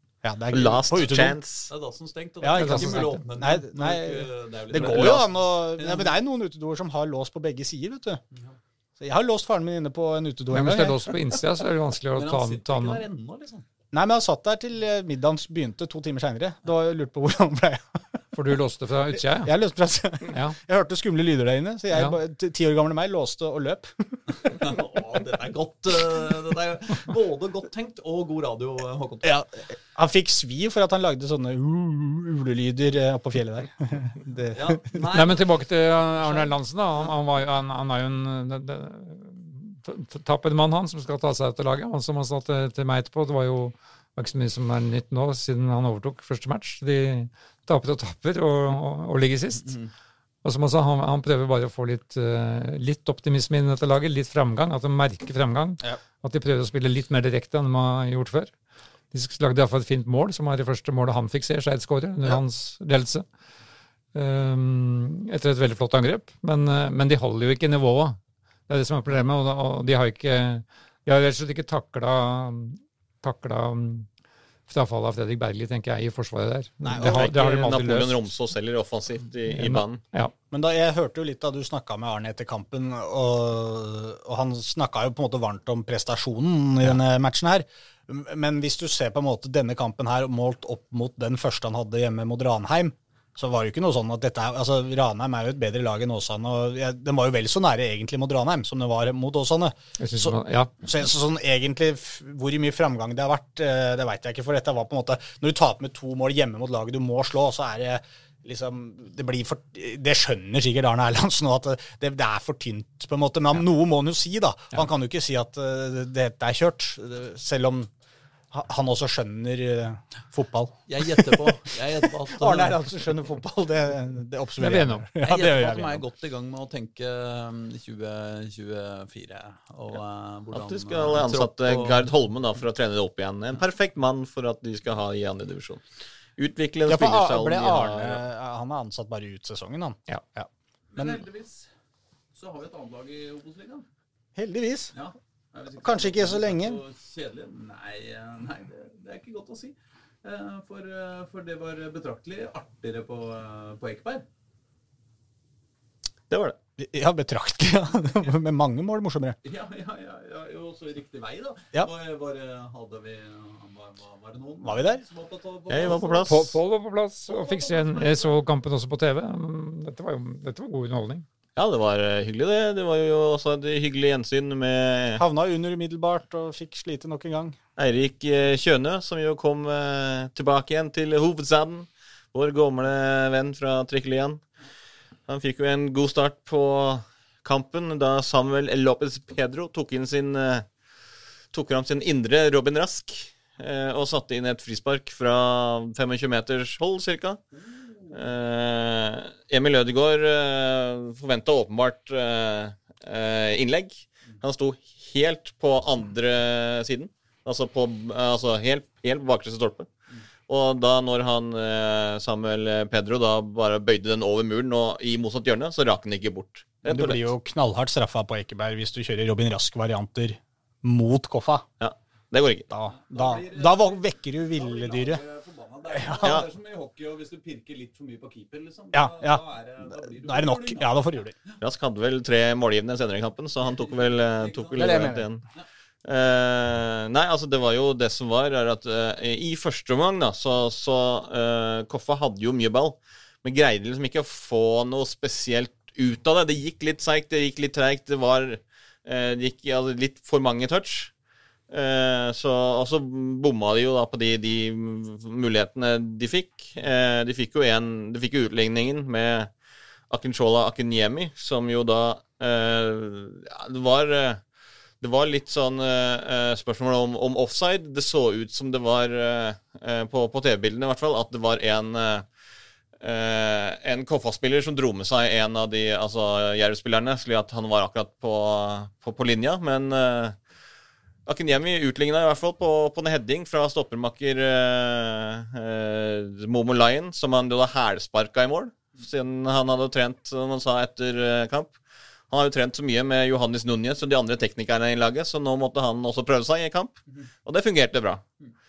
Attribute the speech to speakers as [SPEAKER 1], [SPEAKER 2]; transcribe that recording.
[SPEAKER 1] Ja, det er
[SPEAKER 2] Last
[SPEAKER 1] på
[SPEAKER 2] chance.
[SPEAKER 3] Det er dassen stengt, og
[SPEAKER 1] Ja, ikke
[SPEAKER 3] er ikke mulig å åpne.
[SPEAKER 1] Nei, nei,
[SPEAKER 3] det
[SPEAKER 1] går jo an å ja, Men det er noen utedoer som har lås på begge sider, vet du. Så jeg har låst faren min inne på en utedo
[SPEAKER 4] Men hvis det er låst på innsida, så er det vanskelig å
[SPEAKER 3] Men
[SPEAKER 4] ta,
[SPEAKER 3] han sitter
[SPEAKER 4] ta
[SPEAKER 3] ikke
[SPEAKER 4] den
[SPEAKER 3] der ennå, liksom.
[SPEAKER 1] Nei, men jeg satt der til eh, middagen begynte to timer seinere. Da lurte på hvordan han ble.
[SPEAKER 4] For du låste fra utsida, ja.
[SPEAKER 1] Jeg løste fra
[SPEAKER 4] ja.
[SPEAKER 1] Jeg hørte skumle lyder der inne, så jeg,
[SPEAKER 4] Ja.
[SPEAKER 1] ti år gamle meg låste og løp.
[SPEAKER 3] Å, det er godt. eh, Det er både godt tenkt og god radio, Håkon. Håkon.
[SPEAKER 1] Han fikk svi for at han lagde sånne ulelyder eh, oppå fjellet der. Det,
[SPEAKER 3] Ja,
[SPEAKER 4] Nei, men tilbake til Arne Erlandsen. da. Han, han, var, jo- han, han er jo en det- det- t- tapper mann, han, som skal ta seg ut av laget. Han som han sa til, til meg etterpå, det var jo var ikke så mye som er nytt nå, siden han overtok første match. De taper og taper og, og, og ligger sist. Og som sa, han, han prøver bare å få litt, uh, litt optimisme inn i dette laget, litt framgang. At de merker framgang.
[SPEAKER 1] Ja.
[SPEAKER 4] At de prøver å spille litt mer direkte enn de har gjort før. De lagde iallfall et fint mål, som var det første målet han fikk se, Skeid skåre, under
[SPEAKER 1] Ja.
[SPEAKER 4] hans ledelse. Um, etter et veldig flott angrep. Men, uh, men de holder jo ikke nivået. Det er det som er problemet. Og, de har ikke de har rett og slett ikke takla, takla um, frafallet av Fredrik Bergli, tenker jeg, i forsvaret der.
[SPEAKER 1] Nei,
[SPEAKER 4] det, har, det har de alltid
[SPEAKER 2] Napoleon
[SPEAKER 4] løst.
[SPEAKER 2] Romsås heller offensivt i, i banen.
[SPEAKER 4] Ja.
[SPEAKER 1] Men da, jeg hørte jo litt da du snakka med Arne etter kampen, og, og han snakka jo på en måte varmt om prestasjonen i denne matchen her. Men hvis du ser på en måte denne kampen her målt opp mot den første han hadde hjemme mot Ranheim, så var det jo ikke noe sånn at dette er, altså Ranheim er jo et bedre lag enn Åsane. og jeg, Den var jo vel så nære egentlig mot Ranheim som det var mot Åsane. Så-
[SPEAKER 4] man, ja.
[SPEAKER 1] Så, så sånn egentlig Hvor mye framgang det har vært, eh, det veit jeg ikke. For dette var på en måte Når du taper med to mål hjemme mot laget du må slå, så er det liksom Det blir for Det skjønner sikkert Arne Erlandsen nå, at det, det er for tynt, på en måte. Men ja. noe må han jo si, da. Ja. Han kan jo ikke si at eh, dette er kjørt. Selv om han også skjønner uh, fotball.
[SPEAKER 3] Jeg gjetter på, jeg gjetter på at
[SPEAKER 1] Arne Erlandsen skjønner fotball, det, det
[SPEAKER 4] Det er
[SPEAKER 1] oppsummerer
[SPEAKER 3] jeg.
[SPEAKER 1] Jeg
[SPEAKER 3] gjetter på at de er godt i gang med å tenke um, 2024 og uh, hvordan
[SPEAKER 2] At de skal ansette
[SPEAKER 3] og-
[SPEAKER 2] Gard Holme da, for å trene det opp igjen. En perfekt mann for at de skal ha i andre divisjon. Utvikle en
[SPEAKER 1] Ja, seg
[SPEAKER 2] spillersal
[SPEAKER 1] Han er ansatt bare ut sesongen, han.
[SPEAKER 4] Ja.
[SPEAKER 3] Men
[SPEAKER 1] Men-
[SPEAKER 3] heldigvis så har vi et annet lag i Obos-ligaen.
[SPEAKER 1] Heldigvis.
[SPEAKER 3] Ja.
[SPEAKER 1] Kanskje ikke så lenge.
[SPEAKER 3] Kjedelig. Nei, eh, nei det, det er ikke godt å si. Eh, For, eh, for det var betraktelig artigere på, på Ekeberg.
[SPEAKER 2] Det var det.
[SPEAKER 1] Ja, betraktelig. Ja. Med mange mål morsommere.
[SPEAKER 3] Ja, ja, ja, ja jo, så riktig vei, da.
[SPEAKER 1] Ja.
[SPEAKER 3] Var, var, hadde vi, var, var, det noen
[SPEAKER 1] Var vi der?
[SPEAKER 3] som var på, på,
[SPEAKER 2] Jeg var på plass.
[SPEAKER 4] Pål Pål var på plass og fikk se en, jeg så kampen også på TV. Dette var jo dette var god underholdning.
[SPEAKER 2] Ja, det var eh, hyggelig, det. Det var jo også et hyggelig gjensyn med
[SPEAKER 1] Havna under umiddelbart og fikk slite nok en gang.
[SPEAKER 2] Eirik eh, Kjønø, som jo kom eh, tilbake igjen til hovedstaden. Vår gamle venn fra Trikkelian. Han fikk jo en god start på kampen da Samuel Lopez Pedro tok sin tok fram sin indre Robin Rask og satte inn et frispark fra 25 meters hold, cirka. Eh, Emil Ødegaard uh, forventa åpenbart eh, eh, innlegg. Han sto helt på andre siden. Altså, på, altså helt, helt på bakerste stolpe. Og da når han eh, Samuel Pedro da bare bøyde den over muren og i motsatt hjørne, så rak den ikke bort.
[SPEAKER 1] Du blir jo knallhardt straffa på Ekeberg hvis du kjører Robin Rask-varianter mot Koffa.
[SPEAKER 2] Ja, det går ikke.
[SPEAKER 1] Da, da, da vekker du villedyret.
[SPEAKER 3] Det er,
[SPEAKER 1] Ja.
[SPEAKER 3] det er som i hockey, og hvis du pirker litt for mye på keeper, liksom.
[SPEAKER 1] Ja,
[SPEAKER 3] da-
[SPEAKER 1] ja.
[SPEAKER 3] Da er det, da blir du
[SPEAKER 1] Da er det nok. Ja, da får du det.
[SPEAKER 2] Rask hadde vel tre målgivende senere i kampen, så han tok vel, eh, tok vel
[SPEAKER 1] Det
[SPEAKER 2] igjen. Uh, nei, altså det var jo det som var, er at uh, i første omgang da, så, så uh, Koffa hadde jo mye ball, men greide liksom ikke å få noe spesielt ut av det. Det gikk litt seigt, det gikk litt treigt, det var det gikk ja, litt for mange touch. Eh, så, og så bomma de jo da på de, de mulighetene de fikk. Eh, de fikk jo en, de fikk utligningen med Akinshola Akinyemi, som jo da eh, ja, Det var det var litt sånn spørsmål om, om offside. Det så ut som det var, på, på TV-bildene i hvert fall, at det var en eh, en Koffa-spiller som dro med seg en av de altså Jerv-spillerne, slik at han var akkurat på, på, på linja. Men uh, Akinyemi utligna i hvert fall på, på en heading fra stoppermakker eh, eh, Momo Lion, som han jo da hælsparka i mål, siden han hadde trent, som han sa etter eh, kamp. Han har jo trent så mye med Johannes Núñez og de andre teknikerne i laget, så nå måtte han også prøve seg i kamp. Og det fungerte bra.